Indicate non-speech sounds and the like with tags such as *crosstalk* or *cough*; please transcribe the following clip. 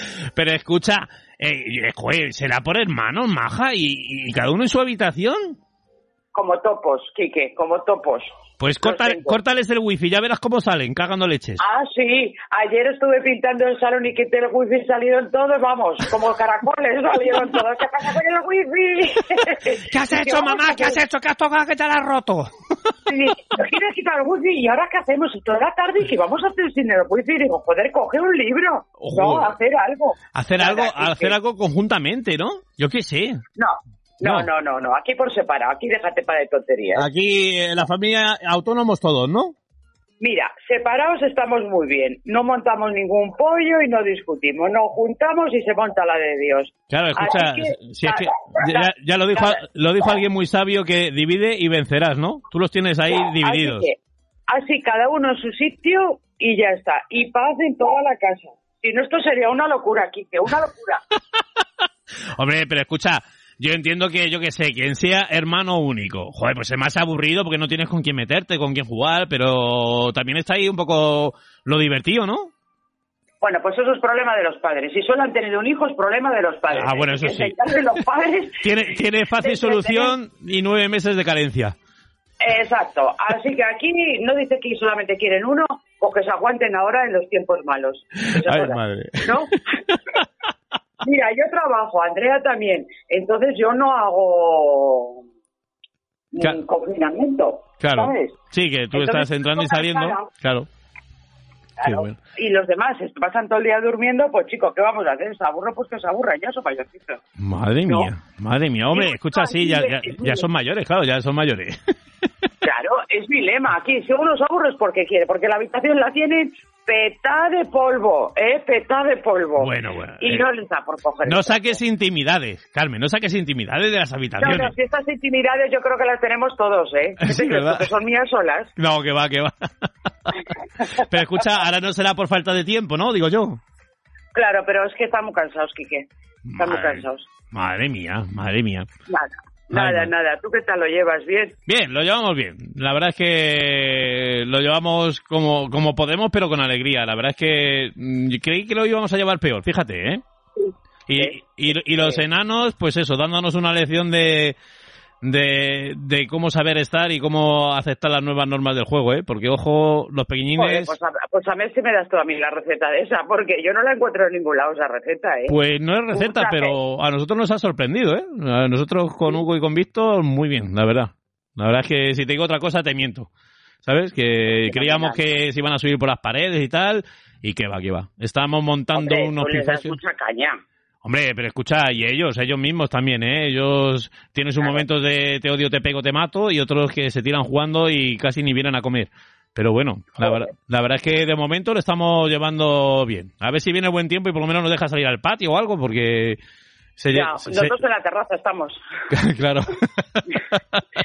Pero escucha, eh, joder, será por hermanos, maja, y, y cada uno en su habitación. Como topos, Quique, como topos. Pues Los corta- tengo. córtales el wifi, ya verás cómo salen, cagando leches. Ah, sí, ayer estuve pintando el salón y quité el wifi y salieron todos, vamos, como caracoles salieron todos. ¿Qué pasa con el wifi? ¿Qué *laughs* has hecho, mamá? ¿Qué has hecho? ¿Qué has tocado que te la has roto? Y dije, ¿Quieres quitar el wifi? ¿Y ahora qué hacemos? Y toda la tarde y que vamos a hacer sin el wifi. Y digo, joder, coge un libro. Ojo. No, hacer algo. Hacer Nada, algo, Quique. hacer algo conjuntamente, ¿no? Yo qué sé. No. No, No. no, no, no, aquí por separado, aquí déjate para de tonterías. Aquí eh, la familia autónomos todos, ¿no? Mira, separados estamos muy bien, no montamos ningún pollo y no discutimos, nos juntamos y se monta la de Dios. Claro, escucha, Así Ah, que, si es que- nada, ya, nada, ya lo dijo nada. lo dijo alguien muy sabio que divide y vencerás, ¿no? Tú los tienes ahí divididos. Así, que, así cada uno en su sitio y ya está. Y paz en toda la casa. Si no, esto sería una locura, Quique, *laughs* una locura. Hombre, pero escucha, yo entiendo que yo que sé, quien sea hermano único, joder, pues es más aburrido porque no tienes con quién meterte, con quién jugar, pero también está ahí un poco lo divertido, ¿no? Bueno, pues eso es problema de los padres. Si solo han tenido un hijo, es problema de los padres. Ah, bueno, Hay eso que sí. sentarse los padres. Tiene tiene fácil Entretener. solución y nueve meses de carencia. Exacto. Así que aquí no dice que solamente quieren uno o que se aguanten ahora en los tiempos malos. Esas Ay, cosas. madre. ¿no? *laughs* Mira, yo trabajo, Andrea también, entonces yo no hago mm, Ca- confinamiento, Claro. ¿sabes? Sí, que tú Entonces, estás entrando y toca saliendo. cara. Claro. Claro. bueno. Y los demás est- pasan todo el día durmiendo, pues chicos, ¿qué vamos a hacer? ¿Se aburro? Pues que se aburran, ya son mayorcitos. Madre No. mía, madre mía, hombre, Sí, escucha, ah, sí, ya, sí, ya, sí, sí. ya son mayores, claro, ya son *laughs* mayores. Claro, es mi lema aquí, si uno se aburre es porque quiere, porque la habitación la tienen petá de polvo, ¿eh? Petá de polvo. Bueno, bueno, Y eh, no les da por coger. No el saques intimidades, Carmen, no saques intimidades de las No, no, habitaciones. si estas intimidades yo creo que las tenemos todos, ¿eh? ¿Qué te *laughs* Sí, crees tú, ¿verdad? que son mías solas. No, que va, que *laughs* va. Pero escucha, ahora no será por falta de tiempo, ¿no? Digo yo. Claro, pero es que estamos cansados, Quique. Estamos Madre- cansados. Madre mía, madre mía. Nada, Ay, nada, no. nada. ¿Tú qué tal lo llevas? ¿Bien? Bien, lo llevamos bien. La verdad es que lo llevamos como, como podemos, pero con alegría. La verdad es que mm, yo creí que lo íbamos a llevar peor, fíjate, ¿eh? Y, Sí. y- y los enanos, pues eso, dándonos una lección de, de, de cómo saber estar y cómo aceptar las nuevas normas del juego, ¿eh? Porque, ojo, los Joder, pequeñines... pues, a, pues a ver si me das tú a mí la receta de esa, porque yo no la encuentro en ningún lado esa receta, ¿eh? Pues no es receta, Usaje. pero a nosotros nos ha sorprendido, ¿eh? A nosotros con Hugo y con Víctor, muy bien, la verdad. La verdad es que si te digo otra cosa, te miento. ¿Sabes? Que creíamos que se iban a subir por las paredes y tal, y que va, que va. Estábamos montando Hombre, unos tú les das pifes. mucha caña. Hombre, pero escucha, y ellos, ellos mismos también, ¿eh? Ellos tienen sus Claro. momentos de te odio, te pego, te mato, y otros que se tiran jugando y casi ni vienen a comer. Pero bueno, la, Joder. verdad- la verdad es que de momento lo estamos llevando bien. A ver si viene buen tiempo y por lo menos nos deja salir al patio o algo, porque... Se, Ya, lle- se- nosotros en la terraza estamos. *laughs* claro.